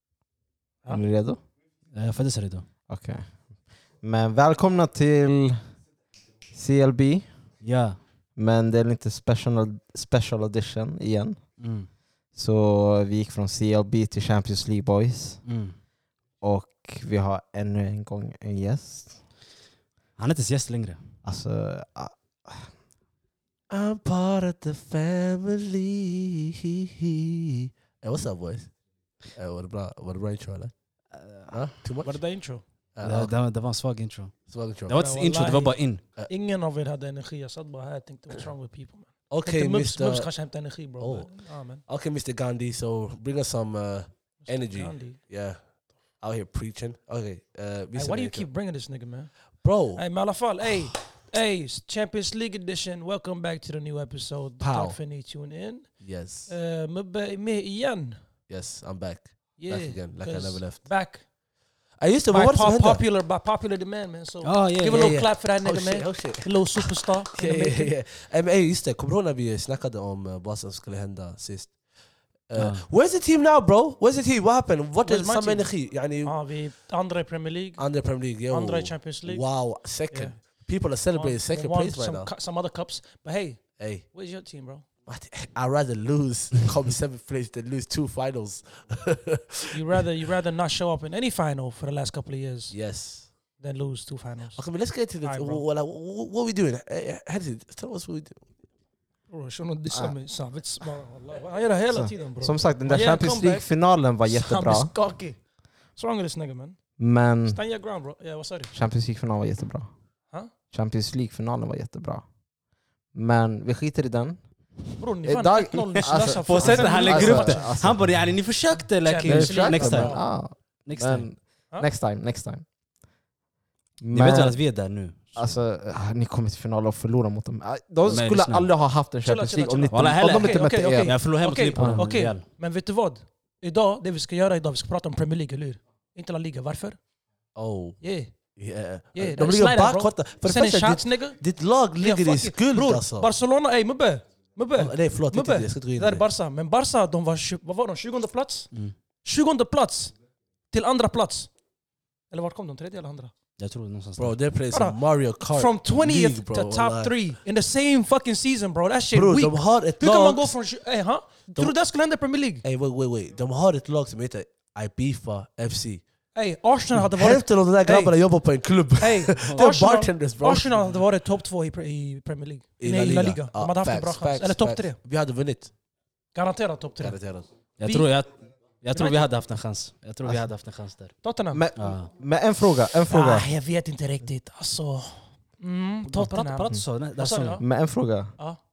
Ja. Är ni redo? Jag föddes redo. Okej. Men välkomna till CLB. Ja. Men det är inte special, special edition igen. Mm. Så vi gick från CLB till Champions League Boys. Mm. Och vi har ännu en gång en gäst. Han är inte ens gäst längre. Alltså... ah. I'm part of the family. Hey, what's up boys? Hey, var det bra, var det bra intro eller? آه، Huh? Too much? Uh, Var det där intro? Ja, Det, det, det var en svag intro. svag intro. Det var inte ens intro, det var bara in. Ingen av er hade energi. Jag satt bara här och tänkte what's wrong with people? Man. Okay, Tänkte, Mubs, Mubs Mr. kanske hämtar energi bro. Oh. But, ah, man. Okay, Mr. Gandhi. So bring us some. Uh, Energy. Gandhi. yeah, out here preaching. Okay, uh, Hey, why do you Mr. keep bringing this nigga man? bro? Hey, men i alla fall, hey, hey, Champions League edition. Welcome back to the new episode. Pow. Tack för att ni tune in. Yes, Uh, Mubbe är med igen. yes, I'm back, Yeah, back again, like I 'cause never left. Back. I used to. By, But what is pop, my head popular, by popular demand man. So Ah, yeah, give a yeah, little Oh, yeah. clap for that though? nigga Oh shit! man. Oh shit! A little superstar. in Yeah, the yeah, making. yeah. Hey, man, hey, just that. Kommer du ihåg när vi snackade om uh, vad som skulle hända sist? Uh, Ja. Where's the team now, bro? Where's the team? What happened? What Ah. Where's is my some team? Ah. energy? يعني Ja, vi är andra i Premier League, andra Premier League. Yo. andra i Champions League. Wow, second. Yeah. People are Won- celebrating second won place right some, now. cu- some other cups. But hey, Hey, where's your team bro? I'd rather lose come seventh place than lose two finals. You rather you rather not show up in any final for the last couple of years yes. than lose two finals. Okay, but let's get to the. Alright, bro. well, like, what, what are we doing? Eh, Henderson, tell us what we do. Bror, shunon Ah. dissar mig. Savits bara. wallah. Han gör det hela Så- tiden bror. Som sagt, den där Man gör en Champions comeback. League-finalen var Han jättebra. blir skakig. What's wrong with this nigga man? Mm. Men Stand your ground bro. Yeah, vad sa du? Champions League-finalen var jättebra. Ha? Champions League-finalen var jättebra. Men vi skiter i den. Eh, Bror ni vann Idag- ah, 1-0 alltså, nyss. På sättet han lägger upp det. alltså. Han bara yani يعني، ni försökte Champions lakin... League. Next men, time. ah, Next time. men, Ja. next time, next time. Ni vet väl Men, att vi är där nu? alltså, ah, ni kommer till final och förlorar mot dem. Ah, De Men skulle lyssna. aldrig ha haft en Chilla, Champions chilla, League om, ni inte, Walla, om de heller. inte Okej, mötte okej, er. okej. Jag förlorade hem Okej, till Liverpool. okej. Real. Men vet du vad? Idag, det vi ska göra idag, vi ska prata om Premier League, eller hur? Inte La Liga. Varför? Oh, Yeah. yeah. Yeah, de that's ligger Snyder, bro. bakåt. För det Sen en första, chans ditt, nigga. ditt lag Ja, ligger i fuck it. skuld Bror, alltså. Barcelona, ey Mubbe! Mubbe! Nej, förlåt. inte Mubbe, det. Jag ska inte gå in Det där är i det. Barca, men Barca de var, tju- vad var de, 20 plats? Mm. 20 plats till andra plats. Eller vart kom de? Tredje eller andra? Jag tror någonstans Bro, där. they play Bara, some Mario Kart. From 20th League, bro, to wallah. top 3 in the same fucking season bro, that shit Bro, weak. de har ett Hur kan man lag... gå från... tju- Ey, ha? Tror du det skulle hända i Premier League? Ey, wait, wait, wait. De har ett lag som heter Ibiza FC. Ey, Arsenal hade varit... Hälften av de där grabbarna jobbar på en klubb. Ey, De är Arsenal- bartenders bro. Arsenal hade varit topp två i, pre- i Premier League. I Nej, i La Liga. Ja, De hade haft en bra Ah, facts, chans. facts, Eller topp facts. tre. Vi hade vunnit. Garanterat topp tre. garanterat. Jag vi- tror jag... Jag tror vi hade haft en chans. Jag tror vi hade haft en chans där. Tottenham. Men, Ja. men en fråga, en fråga. Ah, jag vet inte riktigt. Alltså... Mm, Prata Tottenham. prata så. nej, där Vad sa sa du? ni. Ja. Men en fråga. Ja.